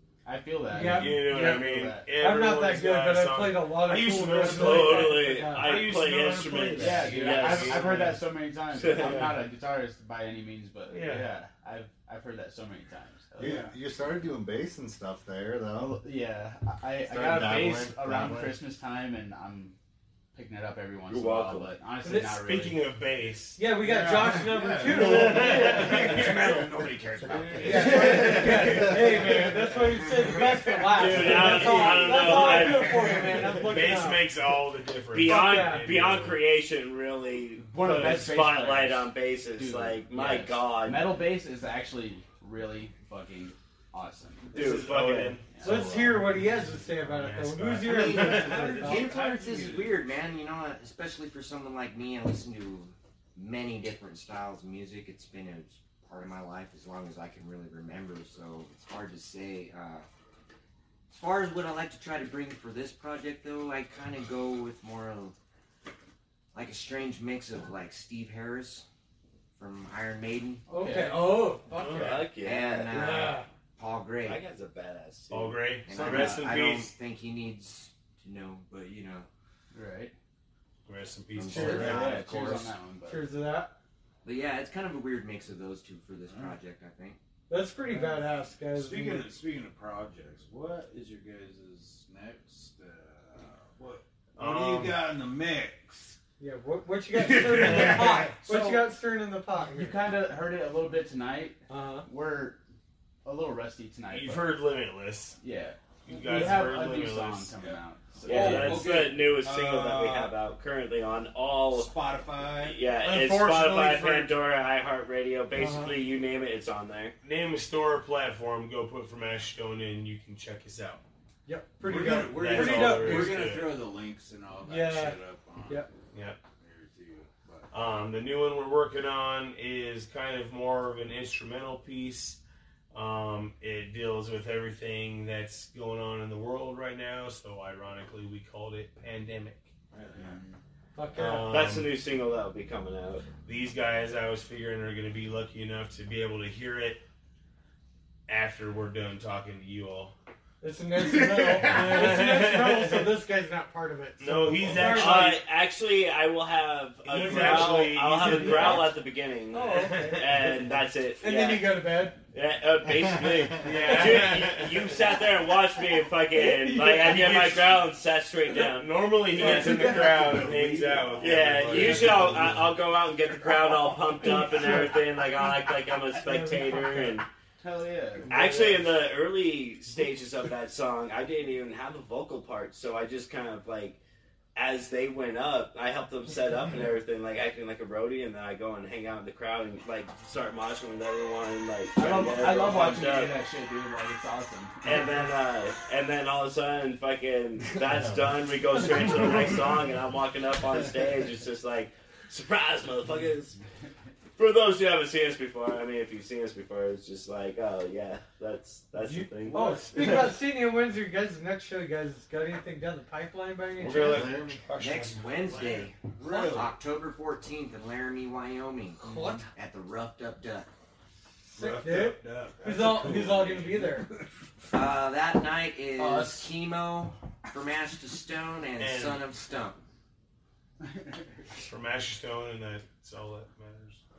I feel that. Yeah. You know what Yeah. I mean? I'm not that Everyone's good, got a but I song. played a lot of I used cool to know bands. Totally. Yeah. I I used to play know how to play instruments. Yeah, dude. Yes. I've, I've heard that so many times. I'm not a guitarist by any means, but yeah, Yeah. I've I've heard that so many times. you, you started doing bass and stuff there though. Well, yeah, I, I Started got a dabbling, bass around dabbling. Christmas time, and I'm picking it up every once You're in a while. welcome. But honestly, not really. Speaking of bass, Yeah, we got Yeah. Josh number Yeah. two. It's metal, nobody cares about Yeah. bass. hey man, that's why you said the best for last. Dude, man. I- that's all, I don't that's know. all I I- do it for you, man. I'm looking Bass out. makes all the difference. Beyond Yeah. Beyond Creation really One of put the a best bass spotlight players. on bases. Dude, like my yes. god, metal bass is actually really fucking awesome. This Dude, is fucking. oh, So Let's hear what he has to say about it. Though. Who's your I mean, influence? influence is weird, man. You know, especially for someone like me, I listen to many different styles of music. It's been a part of my life as long as I can really remember, so it's hard to say. Uh, as far as what I like to try to bring for this project, though, I kind of go with more of like a strange mix of like Steve Harris from Iron Maiden Okay. Oh, fuck yeah. Fuck yeah. and uh, Yeah. Paul Gray. That guy's a badass too. All great. And I, Rest in I don't peace. think he needs to know, but you know. Right. Rest in peace. Sure. Paul Gray. Yeah, Yeah, of cheers course. on that one. But Cheers to that. But yeah, it's kind of a weird mix of those two for this project, I think. That's pretty badass, guys. Speaking of, speaking of projects, what is your guys' next? Uh, what what do Um, you got in the mix? yeah, what, what you got stirring in the pot? What you got stirring in the pot? you Here? kind of heard it a little bit tonight. Uh-huh. We're a little rusty tonight. You've but- heard Limitless. Yeah. You We guys have heard a new song Limitless. coming out. So Yeah, Oh, that's okay. the newest single that we Uh, have out currently on all. Spotify. Yeah, it's Unfortunately Spotify, for- Pandora, iHeartRadio. Basically, Uh-huh. you name it, it's on there. Name a store or platform. Go put from Ash Stone in. You can check us out. Yep. Pretty we're good. gonna, we're That's gonna, all there we're is gonna to it. throw the links and all that Yeah. shit up on Yep. Yep. there too. But Um, the new one we're working on is kind of more of an instrumental piece. Um, it deals with everything that's going on in the world right now. So, ironically, we called it Pandemic. Fuck yeah. Um, That's the new single that'll be coming out. these guys I was figuring are going to be lucky enough to be able to hear it after we're done talking to you all. It's an instrumental. it's an instrumental, so this guy's not part of it. So. No, he's Sorry. actually Uh, actually, I will have a He's growl. actually- I'll he's have a in growl there. at the beginning, Oh, okay. and that's it. And yeah. then you go to bed. yeah, uh, basically, Yeah. Dude, you, you sat there and watched me fucking like I get my growl and sat straight down. normally he gets in the crowd and hangs out. With Yeah, everybody. usually I'll, I- I'll go out and get the crowd all pumped up and everything. Like I act like I'm a spectator. And Hell yeah. actually, in the early stages of that song, I didn't even have a vocal part, so I just kind of like, as they went up, I helped them set up and everything, like acting like a roadie, and then I go and hang out in the crowd and like start moshing with everyone. And, like I trying to love, get I everyone love watching pumped you do up. that shit, dude. Like, it's awesome. And then, uh, and then all of a sudden, fucking, that's done. We go straight to the next song, and I'm walking up on stage. It's just like, surprise, motherfuckers. For those who haven't seen us before, I mean, if you've seen us before, it's just like, oh yeah, that's that's You- the thing. Oh, speaking about senior Windsor, you guys, next show, you guys got anything down the pipeline by any We're chance? gonna Yeah. let- Next Wednesday, Really? October 14th in Laramie, Wyoming, What? at the Roughed Up Duck. Sick, roughed dude. up duck. Who's That's a all, cool who's all name. gonna be there? Uh, that night is Us. Chemo from Ash to Stone and, Oh, And- Son of Stump. from Asher Stone, and that's all that matters.